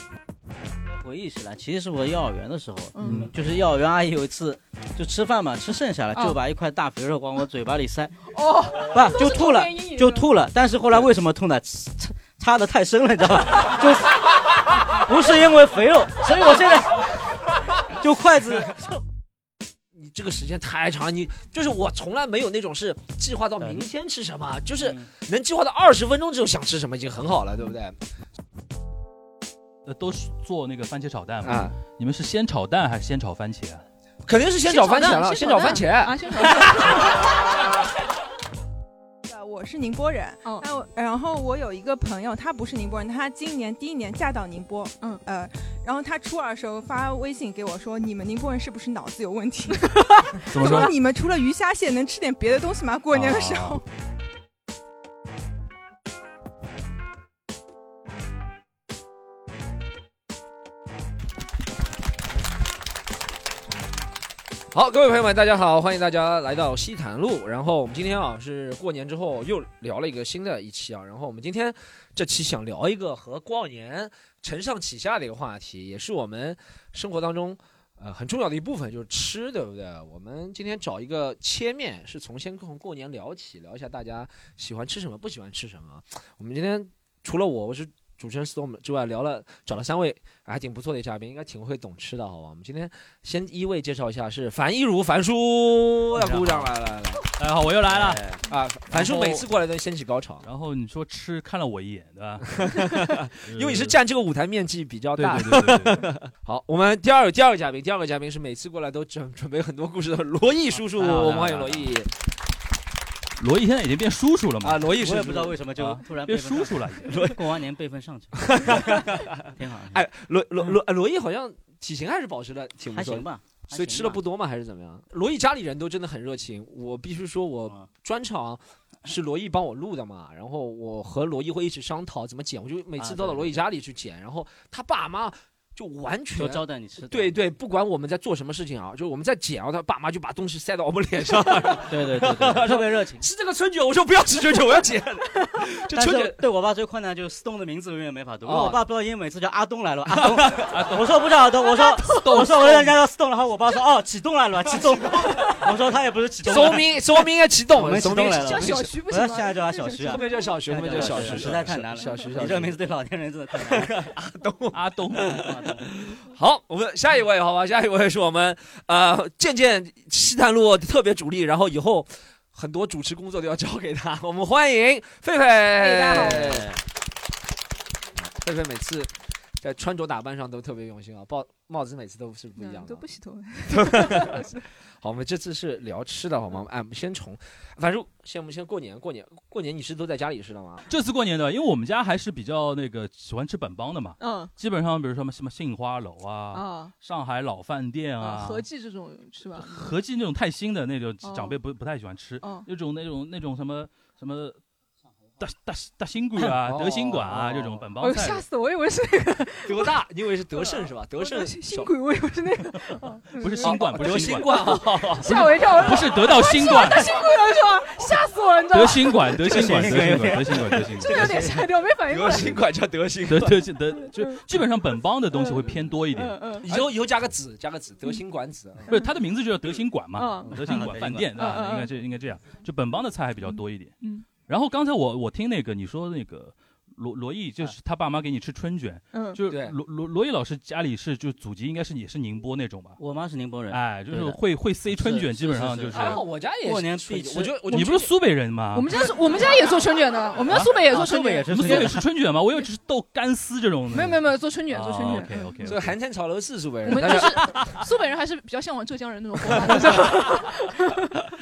回忆起来，其实是我幼儿园的时候，嗯就是幼儿园阿姨有一次就吃饭嘛，吃剩下了啊就把一块大肥肉往我嘴巴里塞，哦，不就吐了童年阴影，就吐了。但是后来为什么吐呢？插插插的太深了，你知道吧？就 不是因为肥肉，所以我现在就筷子 你这个时间太长，你就是我从来没有那种是计划到明天吃什么，就是嗯能计划到二十分钟之后想吃什么已经很好了，对不对？呃，都是做那个番茄炒蛋嘛。啊你们是先炒蛋还是先炒番茄啊？肯定是先炒番茄了，先炒番茄。啊，先炒蛋。 我是宁波人，嗯然后然后我有一个朋友，她不是宁波人，她今年第一年嫁到宁波，嗯呃，然后她初二的时候发微信给我说，你们宁波人是不是脑子有 问题？怎么说说？你们除了鱼虾蟹能吃点别的东西吗？过年的时哦候，好，各位朋友们，大家好，欢迎大家来到西坛路。然后我们今天啊是过年之后又聊了一个新的一期啊。然后我们今天这期想聊一个和过年承上启下的一个话题，也是我们生活当中呃很重要的一部分，就是吃，对不对？我们今天找一个切面，是从先从过年聊起，聊一下大家喜欢吃什么，不喜欢吃什么。我们今天除了我，我是。主持人 storm 之外，聊了找了三位还挺不错的嘉宾，应该挺会懂吃的，好吧？我们今天先一位介绍一下，是樊一茹，樊叔，要鼓掌，来来来，大家哎好，我又来了。啊，樊叔每次过来都掀起高潮，然后你说吃看了我一眼，对 吧？因为你是占这个舞台面积比较对大。嗯对对对对对。 好，我们第二第二个嘉宾，第二个嘉宾是每次过来都准准备很多故事的罗毅叔叔，啊我们欢迎罗毅罗毅现在已经变叔叔了嘛？啊，罗毅叔叔，我也不知道为什么就啊突然变辈分叔叔上了已经。去了，过完年辈分上去， 挺好，嗯哎，罗罗罗呃罗毅好像体型还是保持的挺不还错行。吧。还所以行吃的吧不多吗？还是怎么样？罗毅家里人都真的很热情，我必须说，我啊专场是罗毅帮我录的嘛，然后我和罗毅会一起商讨怎么剪，我就每次啊都到对罗毅家里去剪，然后他爸妈就完就全。招待你吃的。对对，不管我们在做什么事情啊，就是我们在剪，然后他爸妈就把东西塞到我们脸上， 对对对对，特别热情。吃这个春卷，我说不要吃春卷，我要 剪。这但春是卷对我爸最困难就是 Stone 的名字永远没法读，因为哦我爸不知道英文，每次叫阿 东来了，阿东，我说不知道阿东，我说我说我让人家叫 Stone，然后我爸说哦启动 来了吧，启动，我说他也不是启动， 说明说明要启动，我们启说动明来了启叫动嗯小徐不我行要吗？现在叫他小徐后啊，面叫小徐，后面叫小徐，实在太难了，小徐，小你徐这个名字对老年人真的太难了。啊阿东， 好，我们下一位，好吧，下一位是我们呃，渐渐西坦路特别主力，然后以后很多主持工作都要交给他。我们欢迎狒狒，大家好狒狒每次在穿着打扮上都特别用心啊，帽帽子每次都是不一样嗯的都啊不。洗头，好，我们这次是聊吃的，好吗？哎，我们先从，反正先我们先过年，过年，过年，你是都在家里吃的吗？这次过年的，因为我们家还是比较那个喜欢吃本帮的嘛，嗯基本上比如说什么什么杏花楼啊、哦啊上海老饭店啊，啊、合记这种是吧？嗯合记那种太新的那种哦长辈不不太喜欢吃，嗯，那种那种那种什么什么大大大新馆啊、哦德新馆啊这种本我帮菜哦吓死我，我以为是那个德大，你以为是 德胜是吧？德胜新鬼，我以为是那 个，哦不是新冠，不德是新新冠，冠啊，吓我一跳，我不是得到新 冠，大新鬼了是吧？吓死我了，你知道得吗？新冠，得新冠，得这个新有冠，点得新冠，得新这个有冠，点吓一跳，没反应过 德来。新冠叫德新得冠。得得，就基本上本帮的东西会偏多一点。嗯嗯以后以后加个子，加个子，德兴馆子。不是，它的名字就叫德兴馆嘛，嗯德兴馆饭店，嗯嗯对吧？嗯应该这应该这样，就本帮的菜还比较多一点。嗯，然后刚才我我听那个你说那个罗罗毅，就是他爸妈给你吃春卷，嗯，就对是罗罗罗毅老师家里是就祖籍应该是也是宁波那种吧？我妈是宁波人，哎，就是对的会会塞春卷，是基本上就是是。是还好哎啊我家也是过年春必节吃我觉得我觉得啊你不是啊苏北人吗？我们家是我们家也做春卷的，我们家苏北也做春卷，你们苏北是春卷吗？我以为只是豆干丝这种的。没有没有没有做啊春卷做 春 OK 卷。 OK。这寒天炒楼是苏北我人，们但就是是苏北人，还是比较向往浙江人那 种风格的。